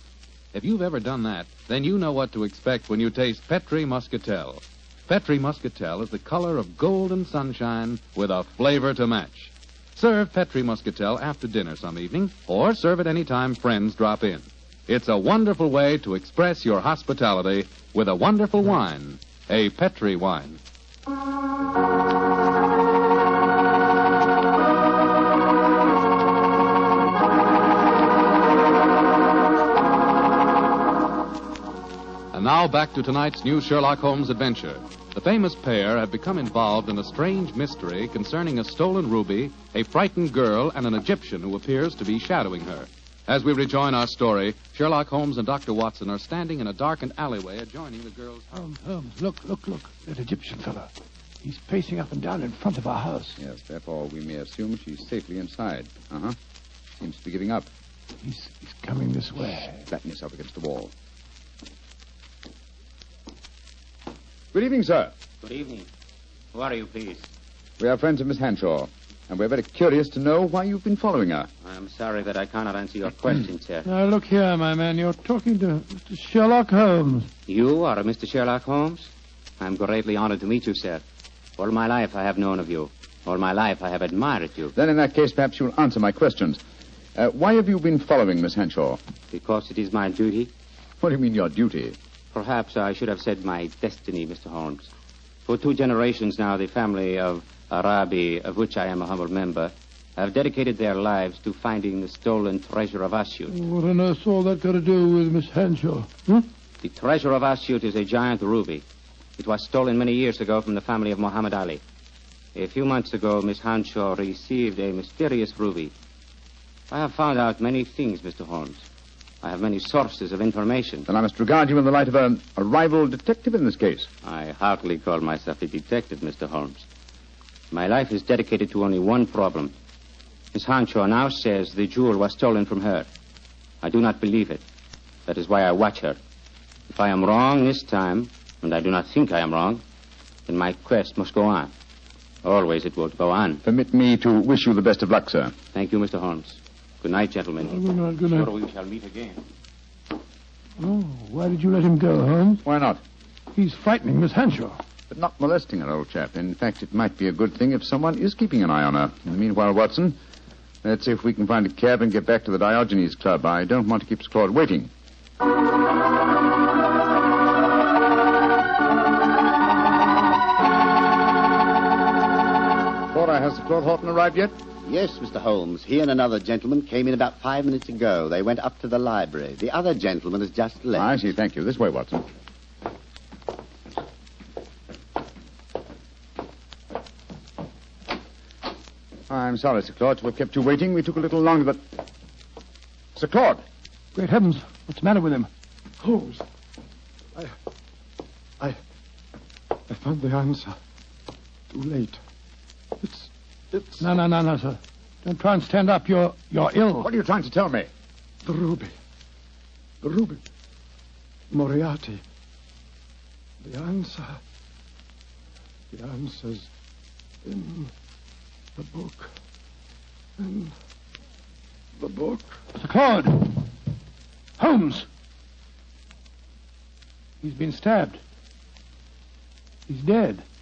If you've ever done that, then you know what to expect when you taste Petri Muscatel. Petri Muscatel is the color of golden sunshine with a flavor to match. Serve Petri Muscatel after dinner some evening, or serve it any time friends drop in. It's a wonderful way to express your hospitality with a wonderful wine, a Petri wine. Now back to tonight's new Sherlock Holmes adventure. The famous pair have become involved in a strange mystery concerning a stolen ruby, a frightened girl, and an Egyptian who appears to be shadowing her. As we rejoin our story, Sherlock Holmes and Dr. Watson are standing in a darkened alleyway adjoining the girl's house. Holmes, Holmes, look, look, look. That Egyptian fellow. He's pacing up and down in front of our house. Yes, therefore we may assume she's safely inside. Uh huh. Seems to be giving up. He's, he's coming this way. Flatten yourself against the wall. Good evening, sir. Good evening. Who are you, please? We are friends of Miss Hanshaw, and we're very curious to know why you've been following her. I'm sorry that I cannot answer your question, sir. Now, look here, my man. You're talking to Mr. Sherlock Holmes. You are a Mr. Sherlock Holmes? I'm greatly honored to meet you, sir. All my life I have known of you. All my life I have admired you. Then, in that case, perhaps you'll answer my questions. Uh, why have you been following Miss Henshaw? Because it is my duty. What do you mean, your duty? Perhaps I should have said my destiny, Mr. Holmes. For two generations now, the family of Arabi, of which I am a humble member, have dedicated their lives to finding the stolen treasure of Asyut. What on earth's all that got to do with Miss Henshaw? Hmm? The treasure of Asyut is a giant ruby. It was stolen many years ago from the family of Muhammad Ali. A few months ago, Miss Henshaw received a mysterious ruby. I have found out many things, Mr. Holmes. I have many sources of information. Then I must regard you in the light of a, a rival detective in this case. I heartily call myself a detective, Mr. Holmes. My life is dedicated to only one problem. Miss Hanshaw now says the jewel was stolen from her. I do not believe it. That is why I watch her. If I am wrong this time, and I do not think I am wrong, then my quest must go on. Always it will go on. Permit me to wish you the best of luck, sir. Thank you, Mr. Holmes. Good night, gentlemen. Oh, good night, good night. Sure we shall meet again. Oh, why did you let him go, Holmes? Why not? He's frightening Miss Henshaw. But not molesting her, old chap. In fact, it might be a good thing if someone is keeping an eye on her. In the meanwhile, Watson, let's see if we can find a cab and get back to the Diogenes Club. I don't want to keep Sir Claude waiting. Cora, has Sir Claude Horton arrived yet? Yes, Mr. Holmes. He and another gentleman came in about five minutes ago. They went up to the library. The other gentleman has just left. I see. Thank you. This way, Watson. I'm sorry, Sir Claude, to have kept you waiting. We took a little longer, but. Sir Claude! Great heavens, what's the matter with him? Holmes, I. I. I found the answer. Too late. It's. No, no, no, no, sir. Don't try and stand up. You're you're ill. What are you trying to tell me? The ruby. The ruby. Moriarty. The answer. The answer's in the book. In the book. Sir Claude! Holmes! He's been stabbed. He's dead.